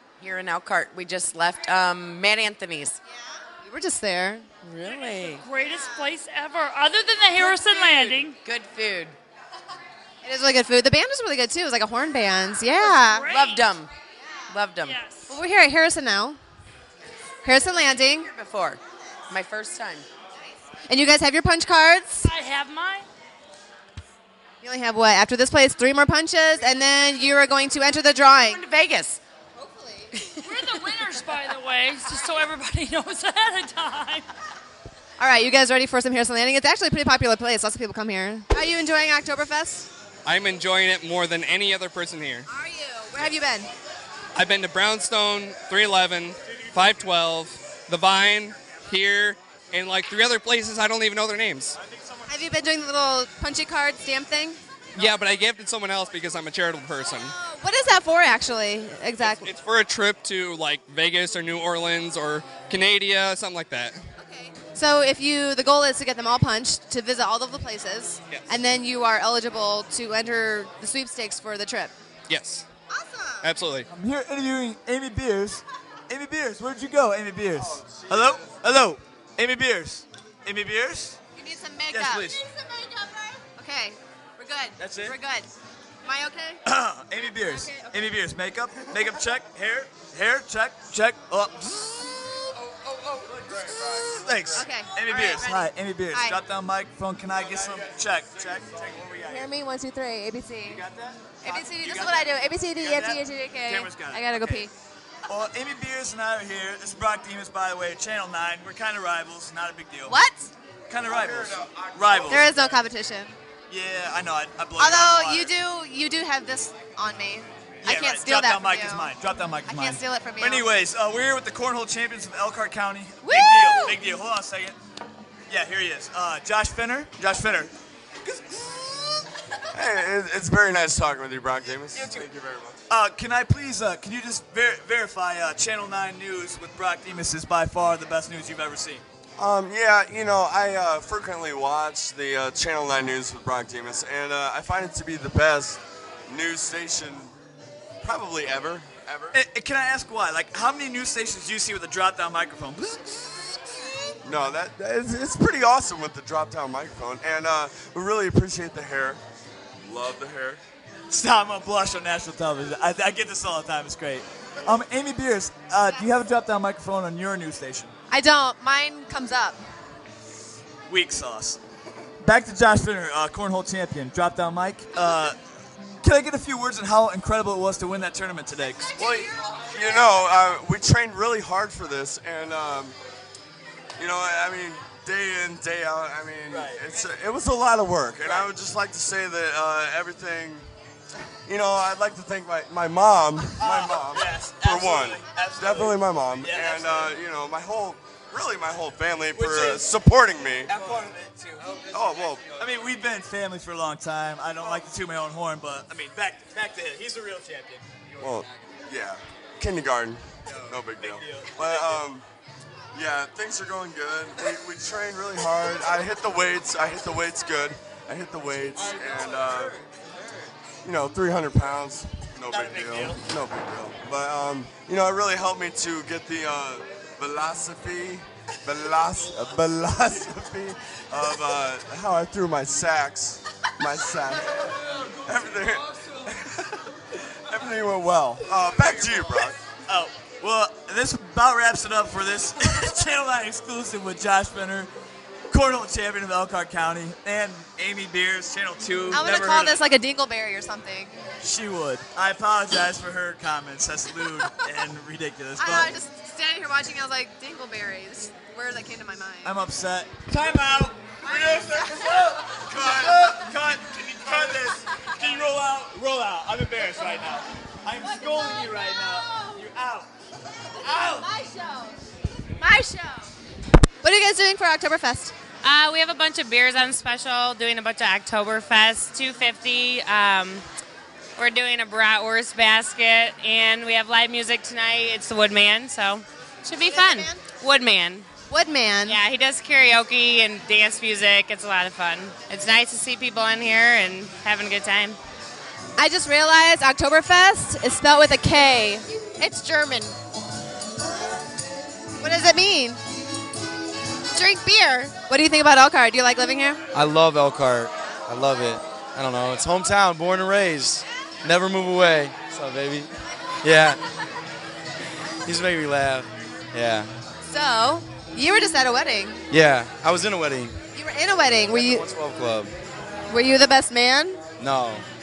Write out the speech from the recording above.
Here in Elkhart, we just left um, Matt Anthony's. We were just there. Really? Greatest place ever, other than the Harrison Landing. Good food. It is really good food. The band was really good too. It was like a horn band. Yeah. Great. Loved them. Loved them. Yes. Well, we're here at Harrison now. Harrison Landing. Before, my first time. And you guys have your punch cards. I have mine. You only have what? After this plays, three more punches, and then you are going to enter the drawing. Going to Vegas. Hopefully. We're the winners, by the way, just so everybody knows ahead of time. All right, you guys ready for some Harrison Landing? It's actually a pretty popular place. Lots of people come here. Are you enjoying Oktoberfest? I'm enjoying it more than any other person here. Are you? Where have you been? I've been to Brownstone, 311, 512, The Vine, here, and like three other places I don't even know their names. Have you been doing the little punchy card stamp thing? Yeah, but I gave it to someone else because I'm a charitable person. Oh, what is that for, actually? Exactly. It's for a trip to like Vegas or New Orleans or Canada, something like that. Okay. So if you, the goal is to get them all punched to visit all of the places, Yes. and then you are eligible to enter the sweepstakes for the trip. Yes, Awesome. absolutely. I'm here interviewing Amy Beers. Amy Beers, where'd you go, Amy Beers? Hello? Hello? Amy Beers. Amy Beers? You need some makeup. Yes, please. Okay, we're good. That's it? We're good. Am I okay? Amy Beers. Okay, okay. Amy Beers. Makeup. Makeup check. Hair. Hair check. Check. Oh. Oh, oh, Up. Thanks. Okay. Amy All right, Beers. ready? Hi, Amy Beers. Hi. Drop down microphone. Can I get some? Check. Check. Check. What we got? Hear me, one, two, three, ABC. You got that? ABC, this is got what I do. that? A, B, C, D, You E, got F, G, that? H, I, J, K. Camera's got it. I gotta go Okay. pee. Well, Amy Beers and I are here. This is Brock Demas, by the way, Channel 9. We're kind of rivals. Not a big deal. What? Kind of rivals. Rivals. There is no competition. Yeah, I know. I, I blow you out of Although the you do, you do have this on me. I can't right. steal Drop that down from mic you. is mine. Drop down mic is I mine. can't steal it from you. But anyways, uh, we're here with the cornhole champions of Elkhart County. Woo! Big deal. Big deal. Hold on a second. Yeah, here he is. Uh, Josh Finner. Josh Finner. Hey, it's very nice talking with you, Brock Davis. Thank you very much. Uh, can I please? Uh, can you just ver- verify uh, Channel 9 News with Brock Demas is by far the best news you've ever seen. Um, yeah, you know, I uh, frequently watch the uh, Channel 9 News with Brock Demas, and uh, I find it to be the best news station probably ever. Ever. Eh, eh, can I ask why? Like, how many news stations do you see with a drop-down microphone? No, that it's, it's pretty awesome with the drop-down microphone, and uh, we really appreciate the hair. Love the hair. Stop! I'm gonna blush on national television. I, I get this all the time. It's great. Um, Amy Beers, uh, do you have a drop-down microphone on your news station? I don't. Mine comes up. Weak sauce. Back to Josh Finner, uh, cornhole champion. Drop down mic. Uh, can I get a few words on how incredible it was to win that tournament today? Well, you know, uh, we trained really hard for this, and um, you know, I mean, day in, day out. I mean, Right. it's it was a lot of work, and I would just like to say that uh, everything. You know, I'd like to thank my, my mom, my mom, Yes, for absolutely, one, absolutely. definitely my mom, Yeah, and uh, you know, my whole, really my whole family for Which uh, supporting me. I'm part of it too. Oh well, I mean, we've been family for a long time. I don't like to toot my own horn, but I mean, back back to him. He's a real champion. Well, yeah, kindergarten, no big deal. But um, yeah, things are going good. We, we train really hard. I hit the weights. I hit the weights good. I hit the weights, and uh, you know, 300 pounds, no big, big deal. deal. No big deal. But um, you know, it really helped me to get the uh, philosophy, veloc- philosophy of uh, how I threw my sacks, my sack, everything. Everything went well. Uh, back to you, Brock. Oh, well, this about wraps it up for this Channel 9 exclusive with Josh Finner, cornhole champion of Elkhart County, and Amy Beers, Channel 2. I'm gonna call heard of- this like a dingleberry or something. She would. I apologize for her comments. That's lewd and ridiculous. I know. I was just standing here watching. I was like, dingleberry. This word that came to my mind. I'm upset. Time out. Producer. Cut. Cut. Can you cut this? Can you roll out? Roll out. I'm embarrassed right now. I'm scolding you right now. You're out. Out. My show. My show. What are you guys doing for Oktoberfest? Uh, we have a bunch of beers on special, doing a bunch of Oktoberfest, 250. Um, we're doing a bratwurst basket, and we have live music tonight. It's the Woodman, so should be fun. Woodman. Woodman. Yeah, he does karaoke and dance music. It's a lot of fun. It's nice to see people in here and having a good time. I just realized Oktoberfest is spelled with a K. It's German. What does it mean? Drink beer. What do you think about Elkhart? Do you like living here? I love Elkhart. I love it. I don't know. It's hometown, born and raised. Never move away. What's up, baby? Yeah. He's making me laugh. Yeah. So, you were just at a wedding. Yeah. I was in a wedding. You were in a wedding. Were you 112 Club. were you the best man? No,